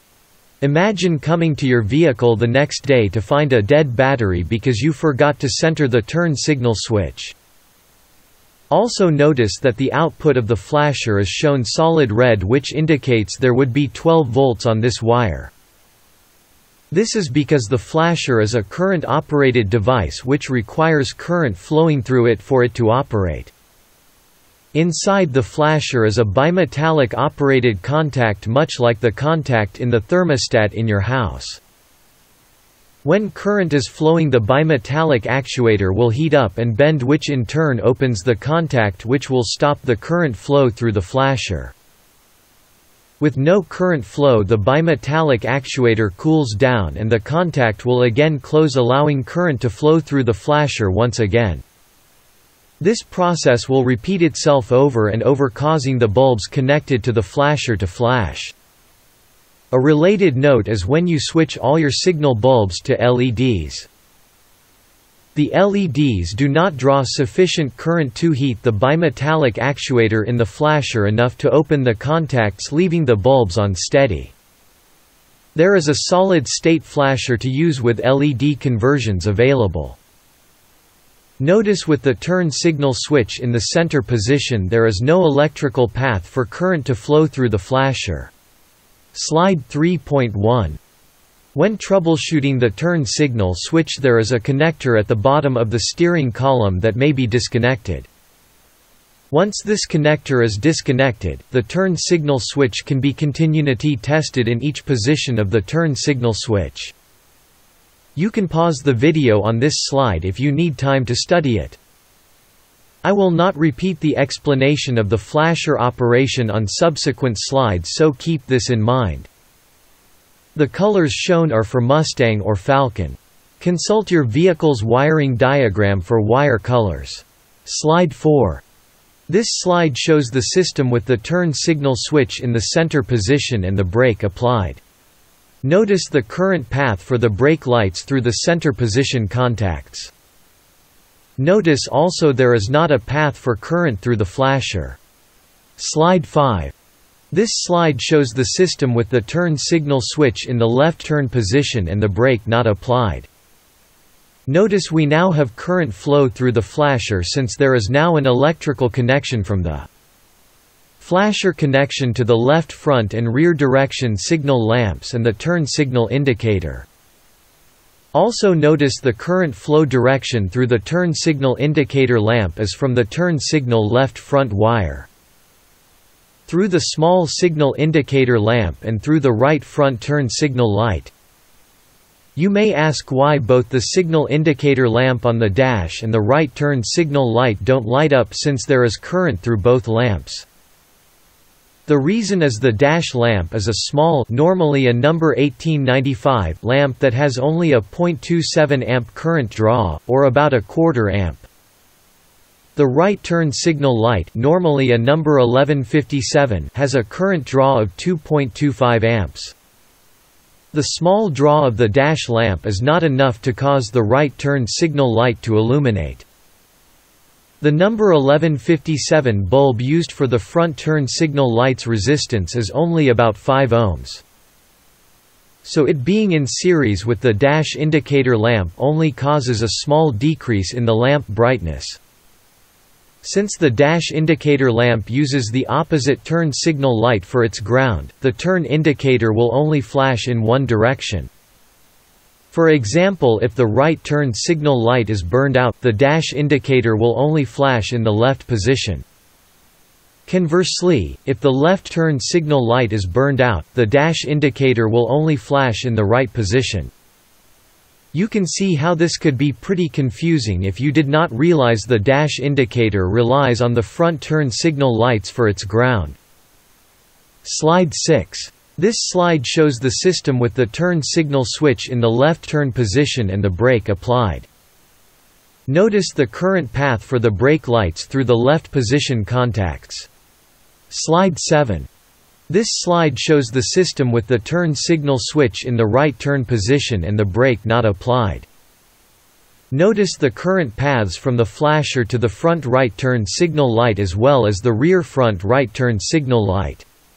Imagine coming to your vehicle the next day to find a dead battery because you forgot to center the turn signal switch. Also notice that the output of the flasher is shown solid red which indicates there would be 12 volts on this wire. This is because the flasher is a current-operated device which requires current flowing through it for it to operate. Inside the flasher is a bimetallic operated contact much like the contact in the thermostat in your house. When current is flowing the bimetallic actuator will heat up and bend which in turn opens the contact which will stop the current flow through the flasher. With no current flow the bimetallic actuator cools down and the contact will again close allowing current to flow through the flasher once again. This process will repeat itself over and over causing the bulbs connected to the flasher to flash. A related note is when you switch all your signal bulbs to LEDs. The LEDs do not draw sufficient current to heat the bimetallic actuator in the flasher enough to open the contacts leaving the bulbs on steady. There is a solid-state flasher to use with LED conversions available. Notice with the turn signal switch in the center position there is no electrical path for current to flow through the flasher. Slide 3.1 when troubleshooting the turn signal switch there is a connector at the bottom of the steering column that may be disconnected. Once this connector is disconnected, the turn signal switch can be continuity tested in each position of the turn signal switch. You can pause the video on this slide if you need time to study it. I will not repeat the explanation of the flasher operation on subsequent slides so keep this in mind. The colors shown are for Mustang or Falcon. Consult your vehicle's wiring diagram for wire colors. Slide 4. This slide shows the system with the turn signal switch in the center position and the brake applied. Notice the current path for the brake lights through the center position contacts. Notice also there is not a path for current through the flasher. Slide 5. This slide shows the system with the turn signal switch in the left turn position and the brake not applied. Notice we now have current flow through the flasher since there is now an electrical connection from the flasher connection to the left front and rear direction signal lamps and the turn signal indicator. Also notice the current flow direction through the turn signal indicator lamp is from the turn signal left front wire. Through the small signal indicator lamp and through the right front turn signal light. You may ask why both the signal indicator lamp on the dash and the right turn signal light don't light up since there is current through both lamps. The reason is the dash lamp is a small normally a number 1895 lamp that has only a 0.27 amp current draw, or about a quarter amp. The right turn signal light normally a number 1157 has a current draw of 2.25 amps. The small draw of the dash lamp is not enough to cause the right turn signal light to illuminate. The number 1157 bulb used for the front turn signal light's resistance is only about 5 ohms. So it being in series with the dash indicator lamp only causes a small decrease in the lamp brightness. Since the dash indicator lamp uses the opposite turn signal light for its ground, the turn indicator will only flash in one direction. For example if the right turn signal light is burned out, the dash indicator will only flash in the left position. Conversely, if the left turn signal light is burned out, the dash indicator will only flash in the right position. You can see how this could be pretty confusing if you did not realize the dash indicator relies on the front turn signal lights for its ground. Slide 6. This slide shows the system with the turn signal switch in the left turn position and the brake applied. Notice the current path for the brake lights through the left position contacts. Slide 7. This slide shows the system with the turn signal switch in the right turn position and the brake not applied. Notice the current paths from the flasher to the front right turn signal light as well as the rear front right turn signal light.